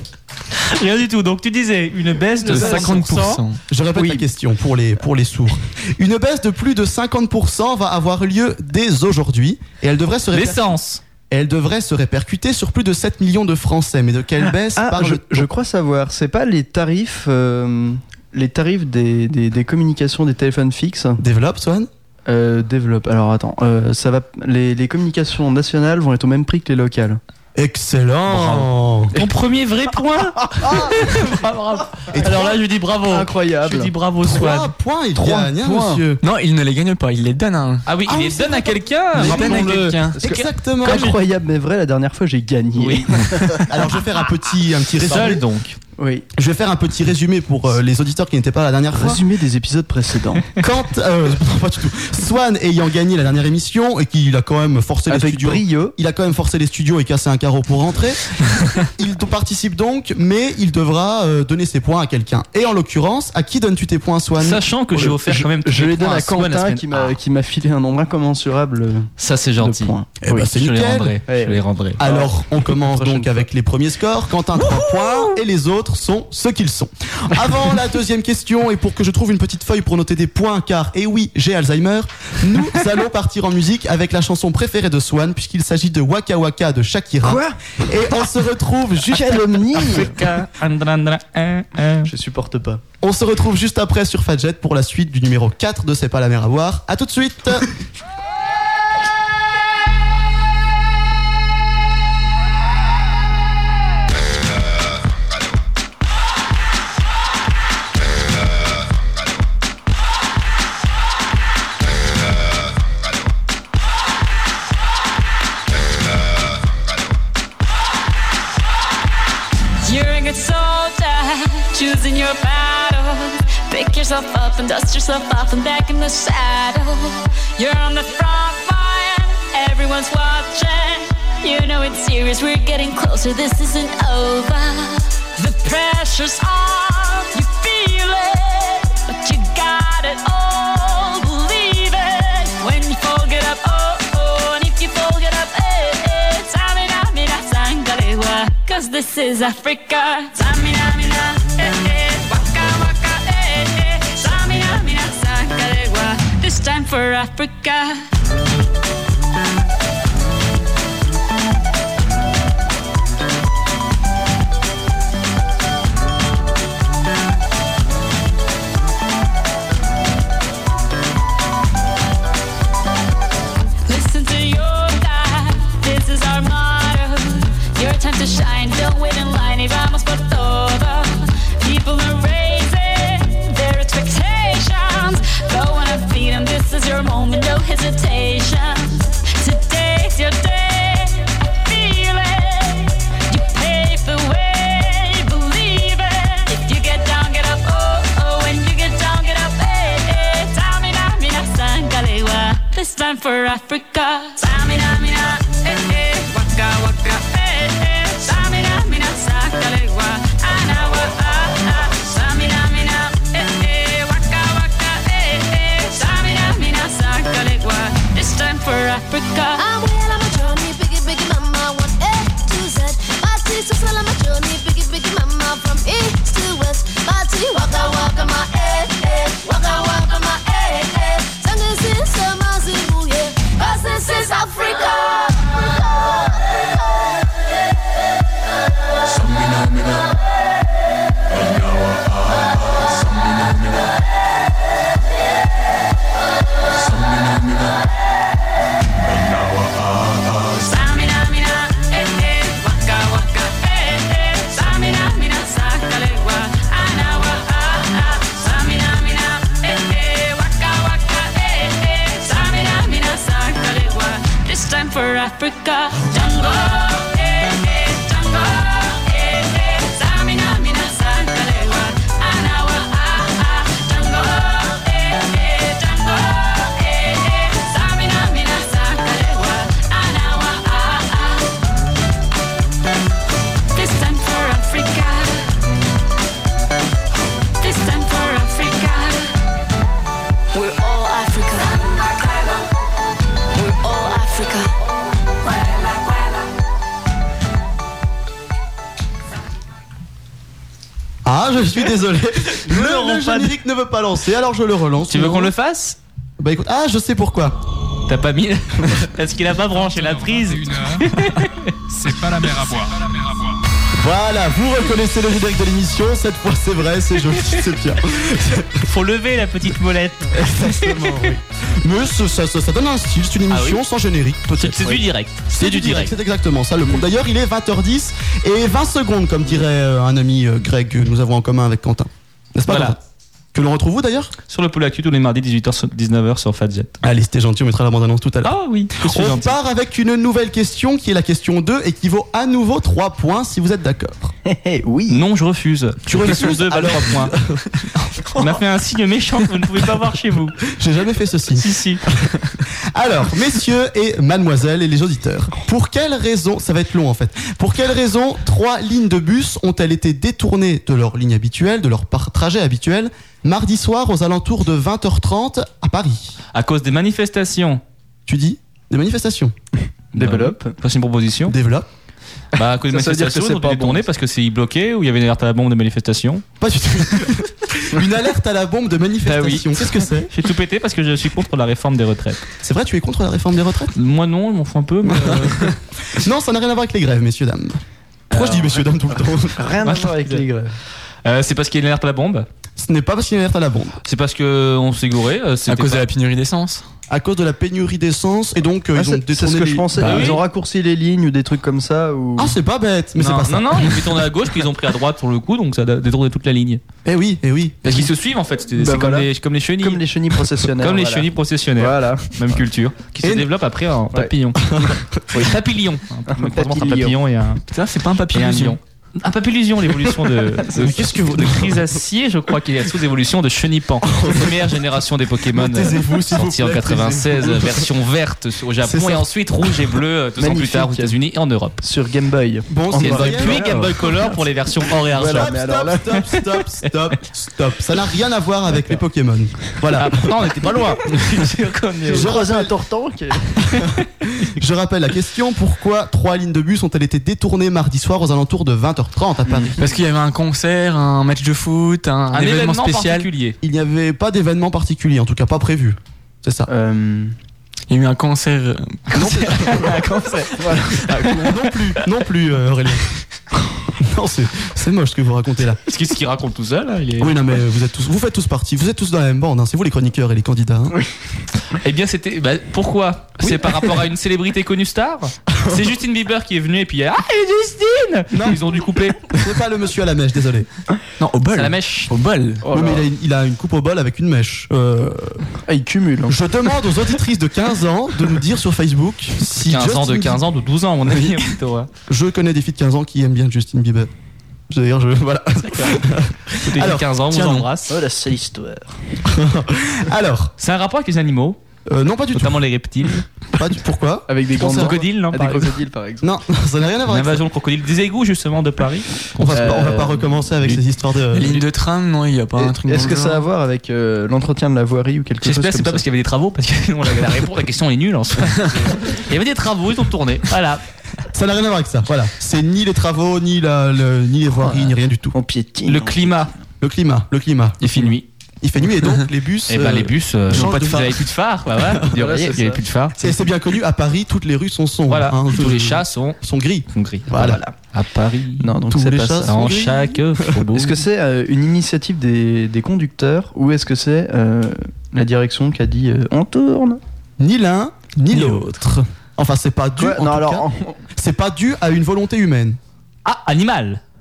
Rien du tout. Donc tu disais une baisse de 50%. Je répète Oui. la question pour les, pour les sourds. Une baisse de plus de 50% va avoir lieu dès aujourd'hui et elle devrait se répercuter. L'essence. Et Elle devrait se répercuter sur plus de 7 millions de Français. Mais de quelle baisse Ah, parle je, je crois savoir. C'est pas les tarifs. euh, Les tarifs des, des- des communications des téléphones fixes Développe, Swan euh, développent. Alors attends, euh, ça va. Les, les communications nationales vont être au même prix que les locales. Excellent Ton premier vrai point Bravo, bravo. Et Alors là, je lui dis Oh, bravo. Je lui Incroyable. dis bravo, Trois Swan. points, il Trois gagne, hein, points. monsieur. Non, il ne les gagne pas, il les donne à un. Ah oui, Ah il oui, les c'est donne à quelqu'un. Il les donne à Ah, rappelons-le. quelqu'un. Parce que- Exactement. Incroyable, mais vrai, la dernière fois, j'ai gagné. Oui. Alors je vais faire un petit, un petit résumé. Seul donc. Oui. Je vais faire un petit résumé pour euh, les auditeurs qui n'étaient pas là la dernière fois. Résumé des épisodes précédents. Quand euh, non, pas du tout. Swan ayant gagné la dernière émission et qu'il a quand même forcé les Avec studios. brio. Il a quand même forcé les studios et cassé un carreau pour rentrer. il t- participe donc, mais il devra euh, donner ses points à quelqu'un. Et en l'occurrence, à qui donnes-tu tes points, Swan Sachant que j'ai offert je, quand même tous je les les donne points à Swan la Quentin semaine. Ah, qui m'a qui m'a filé un nombre incommensurable Ça, c'est de gentil. points. Bah, Eh ben, c'est je les nickel. rendrai. Ouais. Je les rendrai. Alors, on commence donc fois. avec les premiers scores. Quentin 3 points et les autres sont ce qu'ils sont. Avant la deuxième question et pour que je trouve une petite feuille pour noter des points car, eh oui, j'ai Alzheimer, nous allons partir en musique avec la chanson préférée de Swan puisqu'il s'agit de Waka Waka de Shakira. Quoi et on se retrouve juste, Calomnie Quentin. Je supporte pas. on se retrouve juste après sur Fadjet pour la suite du numéro 4 de C'est pas la mer à boire. À tout de suite. You're a good soldier, choosing your battles. Pick yourself up and dust yourself off and back in the saddle. You're on the front line, everyone's watching. You know it's serious, we're getting closer, this isn't over. The pressure's on, you feel it, but you got it all, believe it. When you fall, get up, oh, oh, and if you fall, get up, eh, eh. Tamina, mina, sangalewa, cause this is Africa. Tamina, mina, eh, eh, waka, waka, eh, eh. Tamina, mina, sangalewa, this time for Africa. Listen to your dad, this is our motto. Your time to shine, don't wait in line, y vamos por todo. People are raising their expectations. Go on and feed 'em, this is your moment, no hesitation. Today's your day, feel it. You pave the way, believe it. If you get down, get up, oh, oh. When you get down, get up, eh, eh. Tamina, mina, sangalewa. This time for Africa. Tamina, mina, eh, eh. Waka, waka, eh, eh. Tamina, mina, sangalewa. Anawa, ah, ah. Tamina, mina, eh, eh. Waka, waka, eh, eh. Tamina, mina, sangalewa. This time for Africa. I will, I'm a journey, biggie, biggie mama, one A to Z. Party to sell, I'm a journey, biggie, biggie mama, from east to west. Party, waka waka my eh eh, waka waka my eh eh. Tango since the Mazibuye, cause this is Africa. Samina, mina, eh, eh, waka, waka, eh, eh. Samina, mina, sakalewa, anawa, ah, ah. Samina, mina, eh, eh, waka, waka, eh, eh. Samina, mina, sakalewa. This time for Africa, Django, eh, eh, Django, eh, eh. Samina, mina, sakalewa, anawa, ah, ah. Django, eh, eh, Django, eh, eh. Samina, mina, sakalewa, anawa, ah, ah. This time for Africa. This time for Africa. We're all Africa. We're all Africa. Ah, je suis désolé. l'aurons Le, le pas de- générique ne veut pas lancer, alors je le relance. Tu veux qu'on le fasse Bah écoute, ah, je sais pourquoi. T'as pas mis Parce qu'il a pas branché la prise. 21h, C'est pas la mer à boire. Voilà, vous reconnaissez le générique de l'émission. Cette fois, c'est vrai, c'est joli, c'est bien. Faut lever la petite molette. Exactement, oui. Mais ce- ça, ça- ça donne un style, c'est une émission sans générique. Ah C'est peut-être, c'est oui. du direct. C'est du direct. C'est exactement ça le mot. D'ailleurs, il est 20h10 et 20 secondes, comme dirait euh, un ami euh, grec que nous avons en commun avec Quentin. N'est-ce pas Voilà. Quentin Que l'on retrouve où d'ailleurs Sur le pôle actu tous les mardis 18h-19h sur Fadjet. Allez, c'était gentil, on mettra la bande-annonce tout à l'heure. Ah oui, je suis on gentil. part avec une nouvelle question qui est la question 2 et qui vaut à nouveau 3 points si vous êtes d'accord. oui. Non, je refuse. Tu Question refuses deux, valent Alors- trois points. On a fait un signe méchant que vous ne pouvez pas voir chez vous. J'ai jamais fait ceci. Si, si. Alors, messieurs et mademoiselle et les auditeurs, pour quelles raisons, ça va être long en fait, pour quelles raisons trois lignes de bus ont-elles été détournées de leur ligne habituelle, de leur par- trajet habituel, mardi soir aux alentours de 20h30 à Paris À cause des manifestations. Tu dis des manifestations. Développe. Passe une proposition. Développe. Bah, à cause des Ça, ça veut dire que manifestations, c'est ils ont pas dû bon. tourner parce que c'est bloqué ou il y avait une alerte à la bombe des manifestations. Pas du tout. Une alerte à la bombe de manifestation. Bah oui. Qu'est-ce que c'est J'ai tout pété parce que je suis contre la réforme des retraites. C'est vrai, tu es contre la réforme des retraites Moi non, je m'en fous un peu, mais euh, Non, ça n'a rien à voir avec les grèves, messieurs, dames. Pourquoi je dis messieurs, dames tout le temps Rien à voir avec les grèves. euh, c'est parce qu'il y a une alerte à la bombe. Ce n'est pas parce qu'il y a une alerte à la bombe. C'est parce que on s'est gouré. euh, c'était à cause pas- de la pénurie d'essence. À cause de la pénurie d'essence et donc euh, Ah, ils ont c'est détourné c'est ce que les- je pensais. Bah oui. Ils ont raccourci les lignes ou des trucs comme ça. Ou... Ah, c'est pas bête, mais c'est non, pas ça. non, non, ils ont tourné à gauche puis ils ont pris à droite sur le coup, donc ça a détourné toute la ligne. Eh oui, eh oui. Parce qu'ils se suivent en fait. C'est Bah c'est comme, voilà. les, comme les chenilles. comme les chenilles processionnelles. Comme les voilà. chenilles processionnaires, Voilà. même culture, qui Et- se développent après en papillon. oui, papillon. Malheureusement, c'est un papillon et un, Putain, c'est pas un et un papillon. lion. Un papillusion, l'évolution de, de, de Chrysacier, je crois qu'il est sous évolution de Chenipan. Première génération des Pokémon Mais taisez-vous, euh, s'il vous sortie en plaît, 96, taisez-vous. version verte sur- au C'est Japon ça. et ensuite rouge et bleu euh, deux ans plus Magnifique. tard aux États-Unis et en Europe. Sur Game Boy. Bon, Game Boy, rien. puis Game Boy Color pour les versions or et argent. Voilà. Stop, bah, mais alors là- stop, stop, stop, stop. Ça n'a rien à voir avec les Pokémon. Voilà. Ah, non, on n'était pas loin. Je croisais un tortan qui- Je rappelle la question pourquoi trois lignes de bus ont-elles été détournées mardi soir aux alentours de 20h30 à Paris Mm. Parce qu'il y avait un concert, un match de foot, un, Un événement, événement spécial. particulier. Il n'y avait pas d'événement particulier, en tout cas pas prévu. C'est ça. Euh, Il y a eu un concert. euh, Ah, non plus, non plus, euh, Aurélien. Non, c'est c'est moche ce que vous racontez là. Parce que ce qu'il raconte tout seul, là, il est- Oui, non, mais vous êtes tous, vous faites tous partie, vous êtes tous dans la même bande. hein. C'est vous les chroniqueurs et les candidats. hein. Eh bien, c'était. bah, pourquoi C'est par rapport à une célébrité connue star C'est Justine Bieber qui est venue et puis. Ah, elle est Justine Ils ont dû couper. C'est pas le monsieur à la mèche, désolé. Non, au bol. C'est la mèche. Au bol. Oui, mais il a, une, il a une coupe au bol avec une mèche. Euh, Ah, il cumule. hein. Je demande aux auditrices de 15 ans de nous dire sur Facebook si 15 ans, Justin de 15 ans, de 12 ans, à mon avis, plutôt. hein. Bieber- Je connais des filles de 15 ans qui aiment bien Justin Bieber. D'ailleurs, je voilà. Toutes les Alors, 15 ans, on vous tiens donc. embrasse. Oh, la seule histoire. Alors, C'est un rapport avec les animaux, euh, non pas du tout. notamment les reptiles. Pas du- pourquoi Avec des grandes Concert. dents. Crocodiles, non Ah, par Des exemple. crocodiles, par exemple. Non, ça n'a rien à voir. Avec ça. L'invasion de crocodile, des égouts justement de Paris. On va, pas, on va Euh, pas recommencer avec ces histoires de. Ligne de train, non, il n'y a pas un truc. Est-ce dans le que ça a à genre. voir avec euh, l'entretien de la voirie ou quelque chose J'espère que c'est comme pas ça parce qu'il y avait des travaux, parce que sinon la, la réponse à la question est nulle en soi. Il y avait des travaux, ils ont tourné. Voilà. Ça n'a rien à voir avec ça. Voilà. C'est ni les travaux, ni la, le- ni les Oh voiries, ni rien du tout. On piétine. Le climat, Le climat, le climat. il fait nuit. Il fait nuit et donc les bus. Et ben euh, les bus, euh, change ils ont pas de de phare. Ils avaient plus de phare. Bah voilà, il y Voilà, avait- c'est il y avait ça. plus de phare. C'est c'est bien connu à Paris, toutes les rues sont sombres. Voilà, hein. tous les chats sont, sont gris. sont gris. Voilà. À Paris. Non, donc Tous c'est les pas chats ça. sont En gris. chaque faubourg. Est-ce que c'est euh, une initiative des, des conducteurs ou est-ce que c'est euh, la direction qui a dit euh, on tourne Ni l'un ni l'autre. Enfin, c'est pas dû. Quoi en Non, tout alors. cas, en- c'est pas dû à une volonté humaine. Ah, animal